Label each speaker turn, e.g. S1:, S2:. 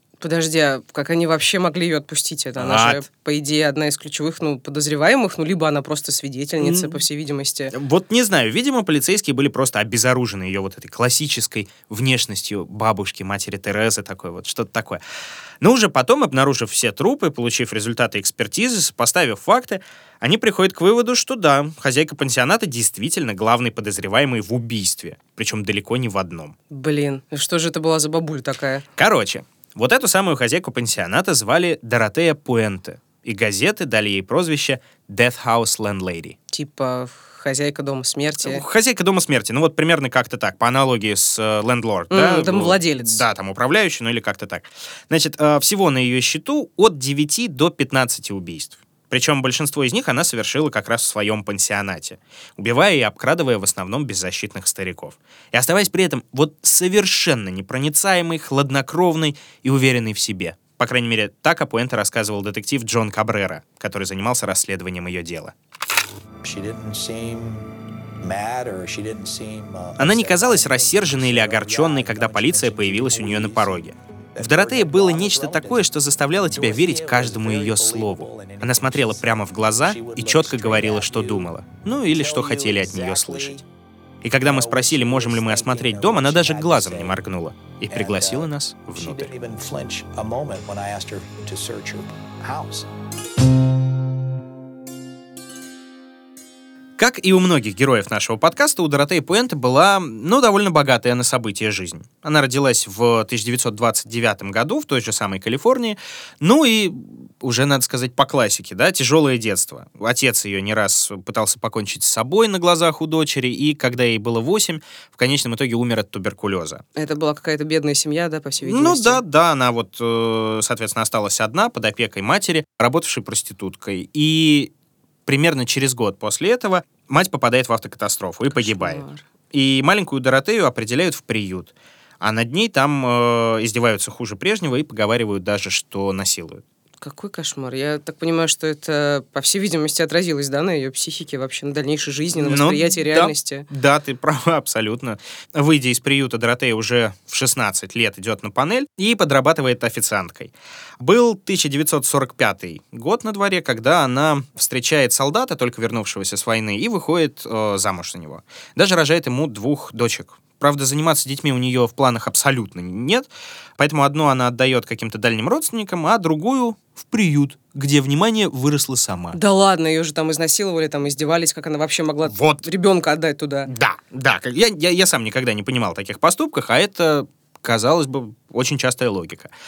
S1: Подожди, а как они вообще могли ее отпустить? Это она
S2: Ад.
S1: же, по идее, одна из ключевых ну, подозреваемых, ну, либо она просто свидетельница,
S2: М.
S1: по всей видимости.
S2: Вот не знаю, видимо, полицейские были просто обезоружены ее вот этой классической внешностью бабушки, матери Терезы, такой вот, что-то такое. Но уже потом, обнаружив все трупы, получив результаты экспертизы, сопоставив факты, они приходят к выводу, что да, хозяйка пансионата действительно главный подозреваемый в убийстве, причем далеко не в одном.
S1: Блин, что же это была за бабуль такая?
S2: Короче, вот эту самую хозяйку пансионата звали Доротея Пуэнте, и газеты дали ей прозвище Death House Landlady.
S1: Типа хозяйка дома смерти.
S2: Хозяйка дома смерти. Ну вот примерно как-то так, по аналогии с э, лендлорд.
S1: М,
S2: да?
S1: домовладелец.
S2: Да, там управляющий, ну или как-то так. Значит, э, всего на ее счету от 9 до 15 убийств. Причем большинство из них она совершила как раз в своем пансионате, убивая и обкрадывая в основном беззащитных стариков. И оставаясь при этом вот совершенно непроницаемой, хладнокровной и уверенной в себе. По крайней мере, так о Пуэнте рассказывал детектив Джон Кабрера, который занимался расследованием ее дела.
S3: Uh,
S2: Она не казалась рассерженной или огорченной, когда полиция появилась у нее на пороге. В Доротее было нечто такое, что заставляло тебя верить каждому ее слову. Она смотрела прямо в глаза и четко говорила, что думала. Ну или что хотели от нее слышать. И когда мы спросили, можем ли мы осмотреть дом, она даже глазом не моргнула и пригласила нас внутрь. Как и у многих героев нашего подкаста, у Доротеи Пуэнте была, ну, довольно богатая на события жизнь. Она родилась в 1929 году в той же самой Калифорнии. Ну и уже, надо сказать, по классике, да, тяжелое детство. Отец ее не раз пытался покончить с собой на глазах у дочери, и когда ей было 8, в конечном итоге умер от туберкулеза.
S1: Это была какая-то бедная семья, да, по всей
S2: Ну
S1: видимости?
S2: да, да, она вот, э, соответственно, осталась одна под опекой матери, работавшей проституткой. И примерно через год после этого мать попадает в автокатастрофу и погибает. И маленькую Доротею определяют в приют. А над ней там э, издеваются хуже прежнего и поговаривают даже, что насилуют.
S1: Какой кошмар. Я так понимаю, что это, по всей видимости, отразилось, да, на ее психике, вообще на дальнейшей жизни, на
S2: Ну,
S1: восприятии
S2: да.
S1: реальности.
S2: Да, ты права, абсолютно. Выйдя из приюта, Доротея уже в 16 лет идет на панель и подрабатывает официанткой. Был 1945 год на дворе, когда она встречает солдата, только вернувшегося с войны, и выходит э, замуж за него. Даже рожает ему двух дочек. Правда, заниматься детьми у нее в планах абсолютно нет, поэтому одну она отдает каким-то дальним родственникам, а другую в приют, где, внимание, выросла сама.
S1: Да ладно, ее же там изнасиловали, там издевались, как она вообще могла
S2: Вот.
S1: ребенка отдать туда.
S2: Да, да. Я, я, я сам никогда не понимал таких поступках, а это, казалось бы, очень частая логика.